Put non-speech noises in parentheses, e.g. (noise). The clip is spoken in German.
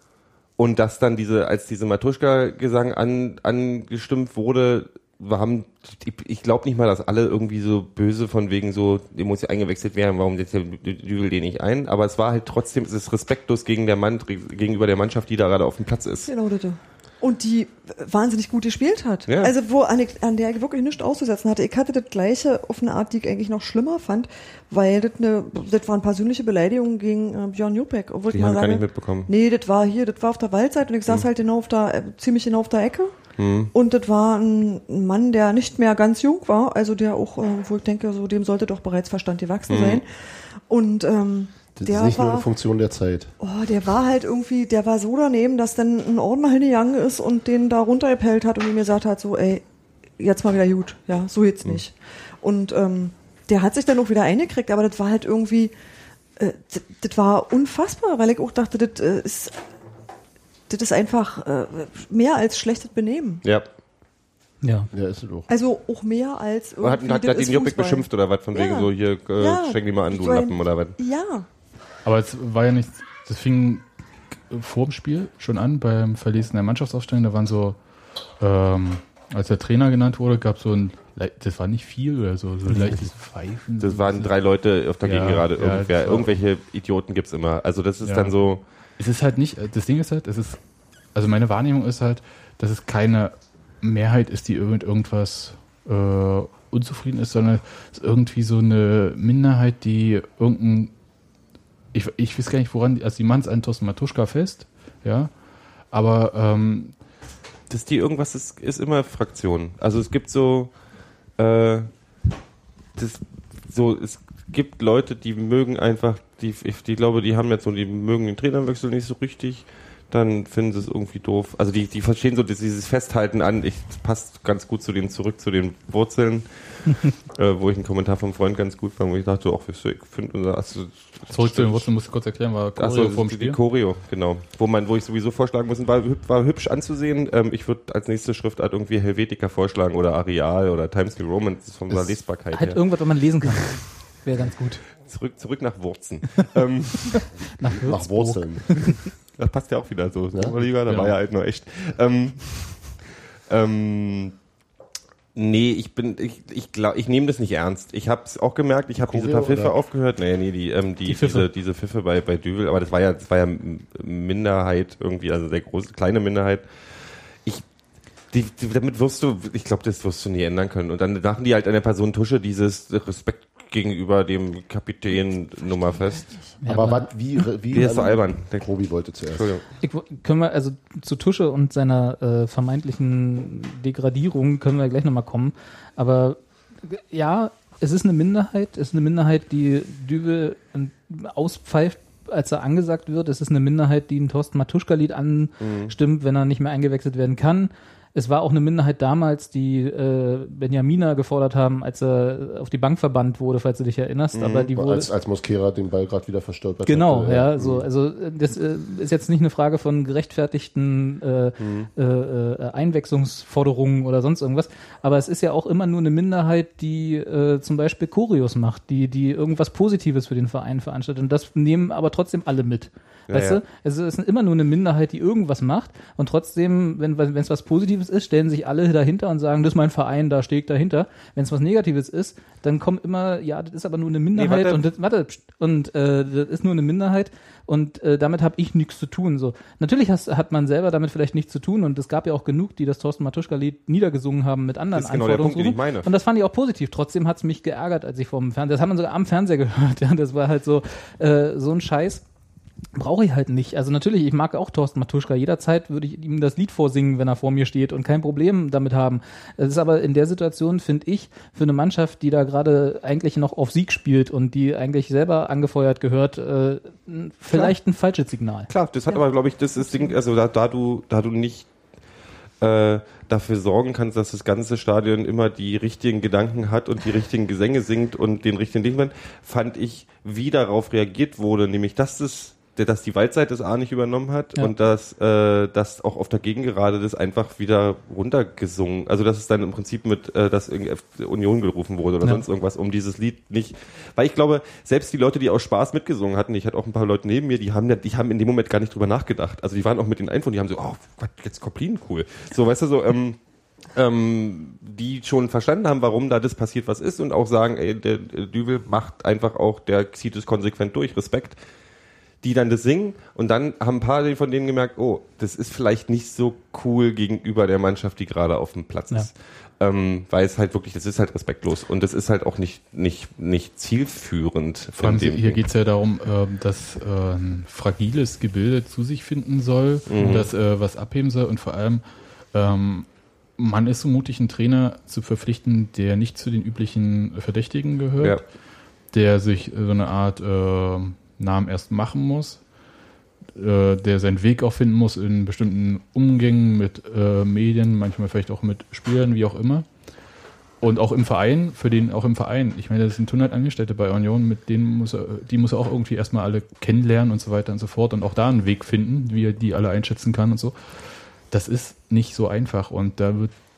und dass dann diese, als diese Matuschka-Gesang an, angestimmt wurde, wir haben, ich, glaube nicht mal, dass alle irgendwie so böse von wegen so, der muss ja eingewechselt werden, warum setzt der Dübel den nicht ein? Aber es war halt trotzdem, es ist respektlos gegen der Mann, gegenüber der Mannschaft, die da gerade auf dem Platz ist. Genau, das. Und die wahnsinnig gut gespielt hat. Ja. Also wo an, an der ich wirklich nichts auszusetzen hatte. Ich hatte das gleiche auf eine Art, die ich eigentlich noch schlimmer fand, weil das eine, das waren persönliche Beleidigungen gegen äh, Björn. Obwohl Die ich mal haben gar nicht mitbekommen. Nee, das war hier, das war auf der Waldseite und ich saß halt genau auf der, äh, ziemlich genau auf der Ecke. Hm. Und das war ein Mann, der nicht mehr ganz jung war, also der auch, äh, wo ich denke, so dem sollte doch bereits Verstand gewachsen sein. Und ähm, Das der ist nicht nur war, eine Funktion der Zeit. Oh, der war halt irgendwie, der war so daneben, dass dann ein Ordner hingegangen ist und den da runtergepellt hat und ihm gesagt hat, so, ey, jetzt mal wieder gut, ja, so jetzt nicht. Und ähm, der hat sich dann auch wieder eingekriegt, aber das war halt irgendwie, äh, das, das war unfassbar, weil ich auch dachte, das äh, ist, das ist einfach äh, mehr als schlechtes Benehmen. Ja. Ja. Ja, ist es doch. Also auch mehr als hat, hat, hat den Juppik beschimpft oder was von wegen Ja. so, hier, äh, Ja. schenk die mal an, du Lappen oder was? Ja, Aber es war ja nicht, das fing vor dem Spiel schon an beim Verlesen der Mannschaftsaufstellung. Da waren so ähm, Als der Trainer genannt wurde, gab es so ein, das war nicht viel oder so, so leichtes Pfeifen. Das waren drei Leute auf der Ja, Gegengerade. ja, Irgendwer, irgendwelche Idioten gibt's immer. Also das ist Ja. dann so. Es ist halt nicht, das Ding ist halt, es ist, also meine Wahrnehmung ist halt, dass es keine Mehrheit ist, die irgend irgendwas äh, unzufrieden ist, sondern es ist irgendwie so eine Minderheit, die irgendein, ich, ich weiß gar nicht, woran, also die machen es an Thorsten Matuschka fest, ja, aber ähm, dass die irgendwas ist, ist immer Fraktion. Also es gibt so, äh, das, so, es gibt Leute, die mögen einfach, die, ich die glaube, die haben jetzt so, die mögen den Trainerwechsel nicht so richtig, dann finden sie es irgendwie doof. Also die, die verstehen so dieses Festhalten an, ich, das passt ganz gut zu den, zurück zu den Wurzeln, (laughs) äh, wo ich einen Kommentar vom Freund ganz gut fand, wo ich dachte, ach, ich finde unser, also, zurück zu den Wurzeln, musst du kurz erklären, war Choreo so, vorm die, Spiel. die Choreo, genau. Wo man, wo ich sowieso vorschlagen muss, war, war hübsch anzusehen. Ähm, ich würde als nächste Schriftart irgendwie Helvetica vorschlagen oder Areal oder Times New Roman, das ist von der Es Lesbarkeit Halt her. irgendwas, was man lesen kann. (laughs) Wäre ganz gut. Zurück, zurück nach Wurzen. (laughs) ähm, Nach, Nach. Wurzeln. (laughs) das passt ja auch wieder so. Ja? Oberliga, da Genau. war ja halt nur echt. Ähm, ähm, nee, ich bin, ich, ich glaube, ich nehme das nicht ernst. Ich habe es auch gemerkt, ich habe diese paar Pfiffe oder? aufgehört. Nee, nee, die, ähm, die, Die Pfiffe. diese, diese Pfiffe bei, bei Düvel, aber das war ja, das war ja Minderheit irgendwie, also sehr große, kleine Minderheit. Ich, die, die, damit wirst du, ich glaube, das wirst du nie ändern können. Und dann machen die halt einer Person Tusche dieses Respekt gegenüber dem Kapitän Nummer fest. Ja, aber aber was, wie, wie, Der ist so albern. Der, Robi wollte zuerst. Entschuldigung. Ich, können wir, also zu Tusche und seiner äh, vermeintlichen Degradierung können wir gleich nochmal kommen. Aber ja, es ist eine Minderheit, es ist eine Minderheit, die Dübel äh, auspfeift, als er angesagt wird. Es ist eine Minderheit, die ein Thorsten Matuschka-Lied anstimmt, wenn er nicht mehr eingewechselt werden kann. Es war auch eine Minderheit damals, die äh, Benjamina gefordert haben, als er auf die Bank verbannt wurde, falls du dich erinnerst. Aber die wurde, Als, als Mosquera den Ball gerade wieder verstolpert Genau, hatte, ja, so, also äh, das äh, ist jetzt nicht eine Frage von gerechtfertigten äh, äh, äh, Einwechslungsforderungen oder sonst irgendwas, aber es ist ja auch immer nur eine Minderheit, die äh, zum Beispiel Choreos macht, die, die irgendwas Positives für den Verein veranstaltet und das nehmen aber trotzdem alle mit. Ja, weißt ja. du? Also es ist immer nur eine Minderheit, die irgendwas macht und trotzdem, wenn wenn es was Positives ist, stellen sich alle dahinter und sagen, das ist mein Verein, da stehe ich dahinter. Wenn es was Negatives ist, dann kommt immer, ja, das ist aber nur eine Minderheit warte. und das, warte, und äh, das ist nur eine Minderheit und äh, damit habe ich nichts zu tun. So natürlich hast, hat man selber damit vielleicht nichts zu tun und es gab ja auch genug, die das Thorsten Matuschka-Lied niedergesungen haben mit anderen Das ist genau der Punkt, den ich meine. Und das fand ich auch positiv. Trotzdem hat es mich geärgert, als ich vom Fernseher, das hat man sogar am Fernseher (laughs) gehört. Ja, das war halt so äh, so ein Scheiß brauche ich halt nicht. Also natürlich, ich mag auch Thorsten Matuschka. Jederzeit würde ich ihm das Lied vorsingen, wenn er vor mir steht und kein Problem damit haben. Es ist aber in der Situation, finde ich, für eine Mannschaft, die da gerade eigentlich noch auf Sieg spielt und die eigentlich selber angefeuert gehört, äh, vielleicht ein falsches Signal. Klar, das hat aber, glaube ich, das ist Ding, also da, da du, da du nicht äh, dafür sorgen kannst, dass das ganze Stadion immer die richtigen Gedanken hat und die richtigen Gesänge singt und den richtigen Ding, fand ich, wie darauf reagiert wurde, nämlich dass das der- dass die Waldseite das A nicht übernommen hat Ja. und dass, äh, dass auch auf der Gegengerade das einfach wieder runtergesungen, also dass es dann im Prinzip mit, äh, dass irgendwie Union gerufen wurde oder Ja. sonst irgendwas, um dieses Lied nicht, weil ich glaube, selbst die Leute, die aus Spaß mitgesungen hatten, ich hatte auch ein paar Leute neben mir, die haben, die haben in dem Moment gar nicht drüber nachgedacht, also die waren auch mit den Einfuhren, die haben so, oh, Gott, jetzt Koplin, cool, so, weißt du, so, ähm, ähm, die schon verstanden haben, warum da das passiert, was ist und auch sagen, ey, der, der Dübel macht einfach auch, der zieht es konsequent durch, Respekt die dann das singen und dann haben ein paar von denen gemerkt, oh, das ist vielleicht nicht so cool gegenüber der Mannschaft, die gerade auf dem Platz Ja. ist. Ähm, weil es halt wirklich, das ist halt respektlos und das ist halt auch nicht, nicht, nicht zielführend Vor allem von dem. hier geht es ja darum, ähm, dass äh, ein fragiles Gebilde zu sich finden soll, Mhm. das äh, was abheben soll und vor allem ähm, man ist so mutig, einen Trainer zu verpflichten, der nicht zu den üblichen Verdächtigen gehört, Ja. der sich so eine Art äh, Namen erst machen muss, äh, der seinen Weg auch finden muss in bestimmten Umgängen mit äh, Medien, manchmal vielleicht auch mit Spielern, wie auch immer. Und auch im Verein, für den, auch im Verein. Ich meine, das sind 100 Angestellte bei Union, mit denen muss er, die muss er auch irgendwie erstmal alle kennenlernen und so weiter und so fort und auch da einen Weg finden, wie er die alle einschätzen kann und so. Das ist nicht so einfach und da wird